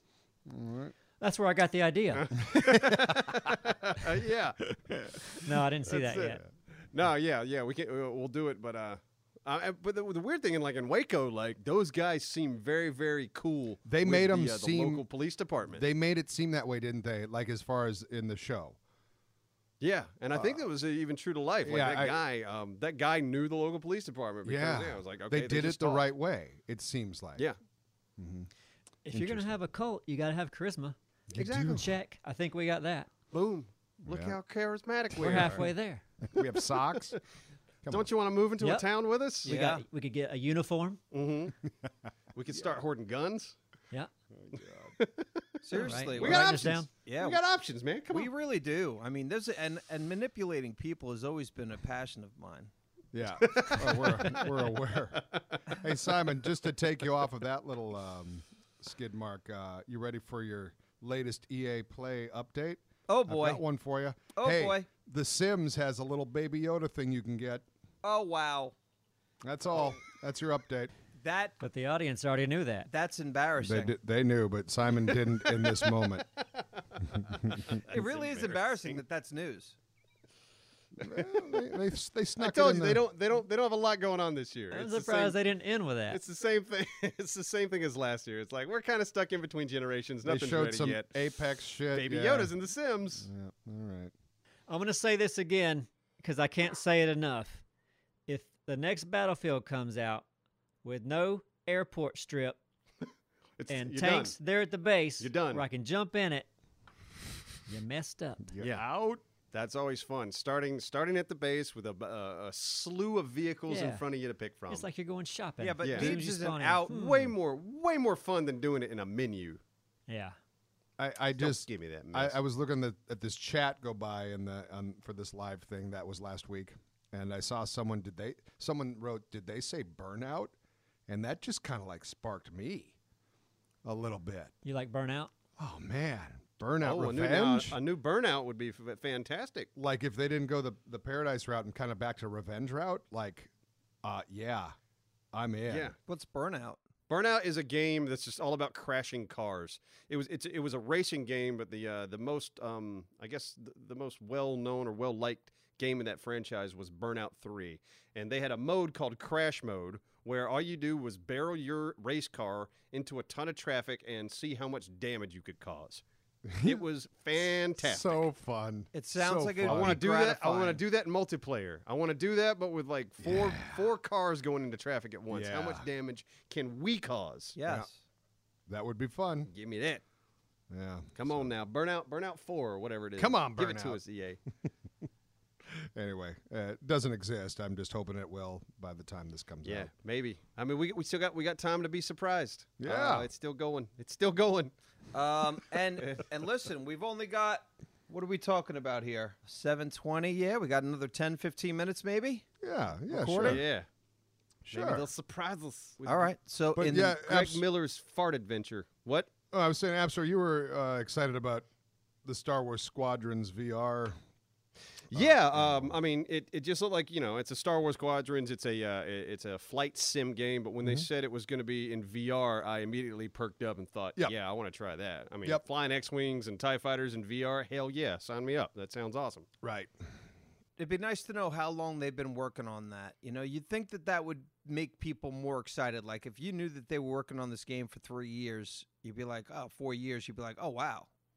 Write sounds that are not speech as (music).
That's where I got the (laughs) idea. Uh, (laughs) yeah. No, I didn't see that That's it. yet. No, yeah, yeah, we can. We'll we'll do it, but uh, uh but the, the weird thing in like in Waco, like those guys seem very, very cool. They with made 'em the, uh, the seem- local police department. They made it seem that way, didn't they? Like as far as in the show. yeah, and I think that was uh, even true to life. Like yeah, that I- guy, um, that guy knew the local police department. Because, yeah, I was like, okay, they did just it the talk. right way. It seems like. Yeah, If you're gonna have a cult, you gotta have charisma. Exactly. do. Check. I think we got that. boom. Look Yeah. how charismatic we We're are. halfway there. we have socks. Come Don't you want to move into Yep. a town with us? Mm-hmm. We got. We could get a uniform. We (laughs) could start hoarding guns. Yeah. Seriously, Right. We we- Write got this options. down. Yeah. we got options, man. Come we on. really do. I mean, there's and and manipulating people has always been a passion of mine. (laughs) Yeah, Oh, we're, we're aware. Hey, Simon, just to take you off of that little um, skid mark, uh, you ready for your latest EA Play update? Oh, I've boy. got one for you. Oh, Hey, boy. The Sims has a little Baby Yoda thing you can get. Oh wow, That's all. That's your update. that But the audience already knew that. that's embarrassing. they knew, but Simon didn't in this (laughs) moment. it really is embarrassing that that's news. they, they, they snuck I it told in you the- they don't. They don't. They don't have a lot going on this year. I'm It's the same- surprised they didn't end with that. It's the same thing. (laughs) It's the same thing as last year. It's like we're kind of stuck in between generations. They Nothing's showed ready some yet. Apex shit. Baby yeah. Yoda's in The Sims. Yeah, all right. I'm gonna say this again because I can't say it enough. If the next Battlefield comes out with no airport strip It's, and you're tanks Done. there at the base, You're done. Where I can jump in it. You messed up. Yeah. Out. That's always fun. Starting starting at the base with a, b- uh, a slew of vehicles in Yeah. front of you to pick from. It's like you're going shopping. Yeah, but Yeah. As soon as Leeds you is spawn an in, out. hmm. way more way more fun than doing it in a menu. Yeah. I, I just give me that I, mess. I was looking at, at this chat go by in the on, for this live thing that was last week, and I saw someone did they someone wrote did they say burnout, and that just kind of like sparked me, a little bit. You like burnout? Oh man, burnout oh, a new, revenge. a new burnout would be f- fantastic. like if they didn't go the the paradise route and kind of back to revenge route, like, uh, yeah, I'm in. yeah. What's burnout? Burnout is a game that's just all about crashing cars. It was it's, it was a racing game, but the uh, the most um, I guess the, the most well known or well liked game in that franchise was Burnout Three, and they had a mode called Crash Mode where all you do was barrel your race car into a ton of traffic and see how much damage you could cause. it was fantastic. so fun. It sounds So like it fun. I want to wanna- do that. I want to gratifying. do that in multiplayer. I want to do that, but with like four four cars going into traffic at once. How much Yeah. damage can we cause? Yes. that would be fun. Give me that. Yeah. Come on now, Burnout, Burnout Four, or whatever it is. Come on, give it to Burnout. us, E (laughs) EA. Anyway, uh, it doesn't exist. I'm just hoping it will by the time this comes yeah, out. maybe. I mean, we we still got we got time to be surprised. Uh, Yeah. it's still going. It's still going. (laughs) Um, and and listen, we've only got what are we talking about here? Seven twenty. Yeah, we got another 10, 15 minutes, maybe. Yeah, yeah, Recorder? sure. Yeah, Sure. maybe they'll surprise us. With All right. So But in yeah, the, Greg abs- Miller's fart adventure. What? oh, I was saying, Absor, you were uh, excited about the Star Wars Squadrons VR Yeah, um, I mean, it, it just looked like you know, it's a Star Wars Squadrons. It's a uh, i- it's a flight sim game. But when Mm-hmm. they said it was going to be in VR, I immediately perked up and thought, Yep. yeah, I want to try that. I mean, Yep. flying X wings and Tie fighters in VR, hell yeah, sign me up. That sounds awesome. Right. It'd be nice to know how long they've been working on that. You know, you'd think that that would make people more excited. Like, if you knew that they were working on this game for three years, you'd be like, oh, four years, you'd be like, oh, wow.